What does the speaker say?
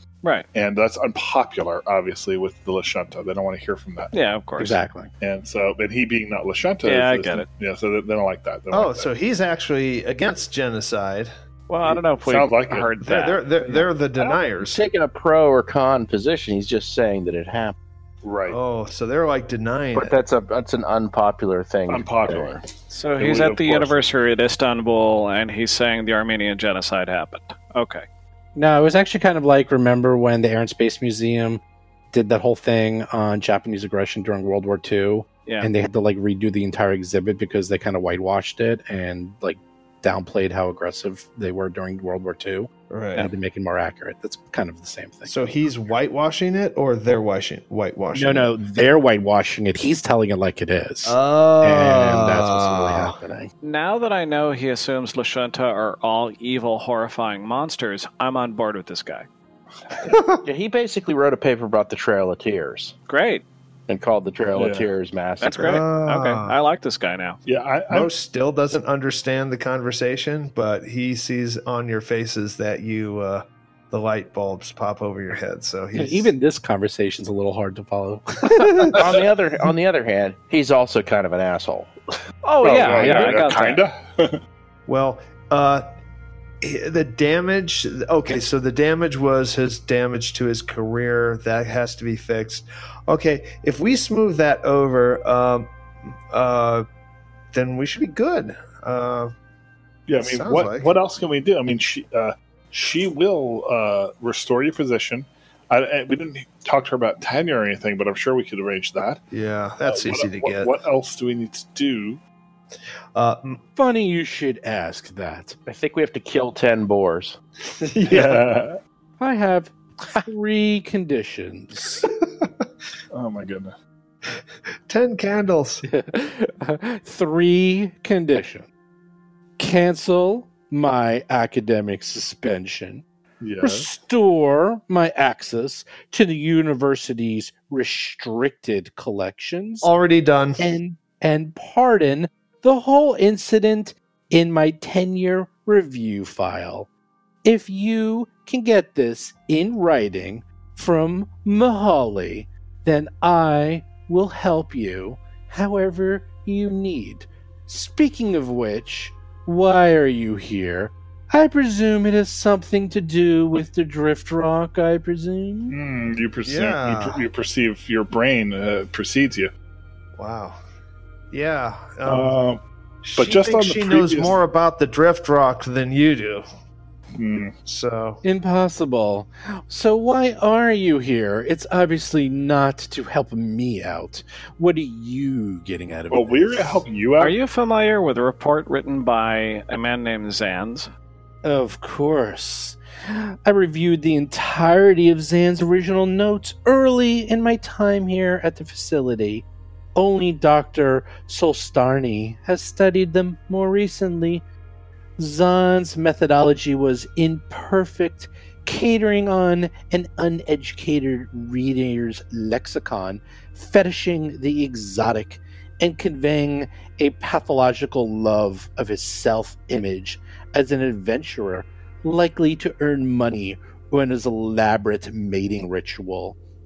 Right. and that's unpopular, obviously, with the Lashunta. They don't want to hear from that, Yeah, of course. Exactly. and so, and he being not Lashunta, Yeah, I is- get it. Yeah, so they, they don't like that. They don't Oh, like that. so he's actually against genocide. Well, I don't know if we Sounds like it. heard They're that. they're they're, they're the He's deniers. taking a pro or con position. He's just saying that it happened. right, Oh, so they're like denying But it. that's a that's an unpopular thing. unpopular. So he's at the course. anniversary at Istanbul, and he's saying the Armenian genocide happened. Okay. No, it was actually kind of like remember when the Air and Space Museum did that whole thing on Japanese aggression during World War II, Yeah. and they had to like redo the entire exhibit because they kind of whitewashed it and like downplayed how aggressive they were during World War II right. and to make it more accurate. That's kind of the same thing. So he's whitewashing it, or they're washing whitewashing. no, it? no, they're whitewashing it. He's telling it like it is, Oh, and that's what's really happening. Now that I know he assumes Lashunta are all evil, horrifying monsters, I'm on board with this guy. Yeah, he basically wrote a paper about the Trail of Tears Great. And called the Trail Yeah. of Tears massacre. That's great. Ah. Okay. I like this guy now. Yeah, I, I Mo still doesn't understand the conversation, but he sees on your faces that you uh, the light bulbs pop over your head. So he's Even this conversation's a little hard to follow. on the other on the other hand, he's also kind of an asshole. Oh, well, yeah, well, yeah, I got that. kinda. well. Uh, the damage. Okay, so the damage was his damage to his career. That has to be fixed. Okay, if we smooth that over, um, uh, then we should be good. Uh, Yeah, I mean, what like. what else can we do? I mean, she uh, she will uh, restore your position. I, I- we didn't talk to her about tenure or anything, but I'm sure we could arrange that. yeah, that's Uh, easy what, to what- get. What else do we need to do? Uh, Funny you should ask that. I think we have to kill ten boars. Yeah. I have three conditions. oh my goodness. Ten candles. three conditions. Cancel my academic suspension. Yeah. Restore my access to the university's restricted collections. Already done. and and pardon the whole incident in my tenure review file. If you can get this in writing from Mahali, then I will help you however you need. Speaking of which, why are you here? I presume it has something to do with the drift rock, I presume. Mm, you perceive Yeah. you, per- you perceive your brain uh, precedes you. Wow. Yeah. Um, Uh, but she just thinks on the she knows more about the drift rock than you do. Hmm. So Impossible. So why are you here? It's obviously not to help me out. What are you getting out of Well, it? Well, we're gonna help you out. Are you familiar with a report written by a man named Zanz? Of course. I reviewed the entirety of Zan's original notes early in my time here at the facility. Only Dr. Solstarny has studied them more recently. Zan's methodology was imperfect, catering on an uneducated reader's lexicon, fetishing the exotic, and conveying a pathological love of his self image as an adventurer likely to earn money in his elaborate mating ritual.